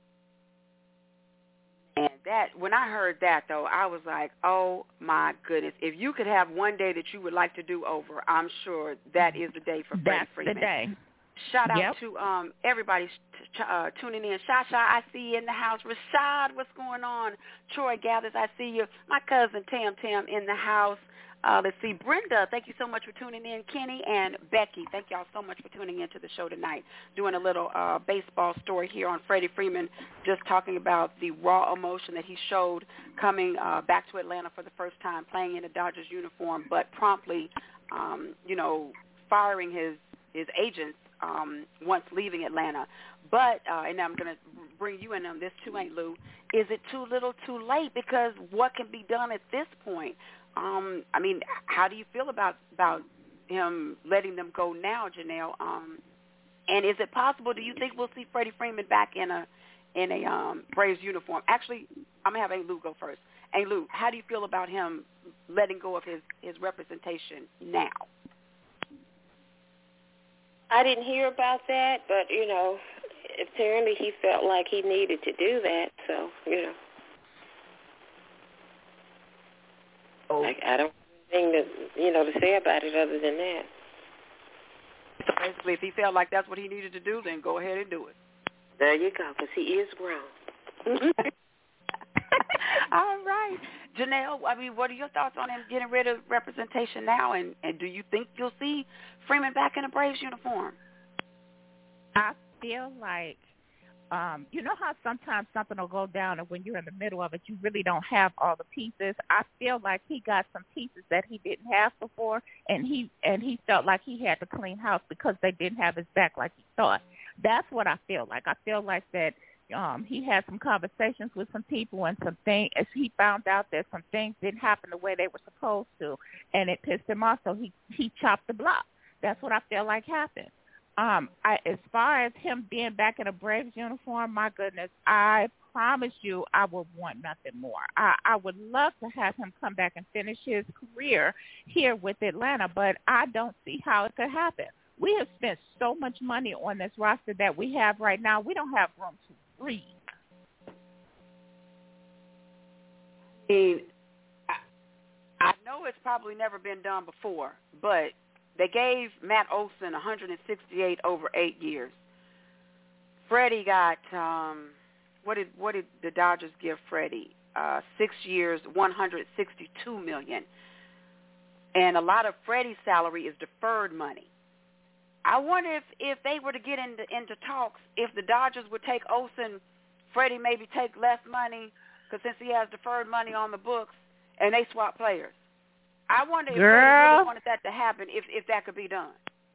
And that, when I heard that though, I was like, oh my goodness. If you could have one day that you would like to do over, I'm sure that is the day for Freddie Freeman. That's the day. Shout out Yep. to um everybody t- uh, tuning in. Shasha, I see you in the house. Rashad, what's going on? Troy Gathers, I see you. My cousin Tam Tam in the house. Uh, let's see, Brenda, thank you so much for tuning in. Kenny and Becky, thank y'all so much for tuning into the show tonight. Doing a little uh, baseball story here on Freddie Freeman, just talking about the raw emotion that he showed coming uh, back to Atlanta for the first time, playing in a Dodgers uniform, but promptly, um, you know, firing his his agents um, once leaving Atlanta. But uh, and I'm going to bring you in on this too, Aunt Lou. Is it too little, too late? Because what can be done at this point? Um, I mean, how do you feel about about him letting them go now, Janelle? Um, and is it possible? Do you think we'll see Freddie Freeman back in a in a um, Braves uniform? Actually, I'm gonna have Aunt Lou go first. Aunt Lou, how do you feel about him letting go of his his representation now? I didn't hear about that, but you know, apparently he felt like he needed to do that. So you know, Oh, I, I don't have anything to you know to say about it other than that. so basically, if he felt like that's what he needed to do, then go ahead and do it. There you go, because he is grown. All right. Janelle, I mean, what are your thoughts on him getting rid of representation now, and, and do you think you'll see Freeman back in a Braves uniform? I feel like, um, you know how sometimes something will go down, and when you're in the middle of it, you really don't have all the pieces. I feel like he got some pieces that he didn't have before, and he and he felt like he had to clean house because they didn't have his back like he thought. That's what I feel like. I feel like that um he had some conversations with some people and some things as he found out that some things didn't happen the way they were supposed to and it pissed him off so he he chopped the block. That's what i feel like happened. Um i as far as him being back in a braves uniform my goodness i promise you i would want nothing more. I i would love to have him come back and finish his career here with atlanta but i don't see how it could happen. We have spent so much money on this roster that we have right now. We don't have room to I mean, I, I know it's probably never been done before, but they gave Matt Olson 168 over eight years. Freddie got um, what did what did the Dodgers give Freddie? Uh, six years, 162 million, and a lot of Freddie's salary is deferred money. I wonder if if they were to get into into talks, if the Dodgers would take Olson, Freddie maybe take less money because since he has deferred money on the books, and they swap players. I wonder if Girl. really wanted that to happen, if if that could be done.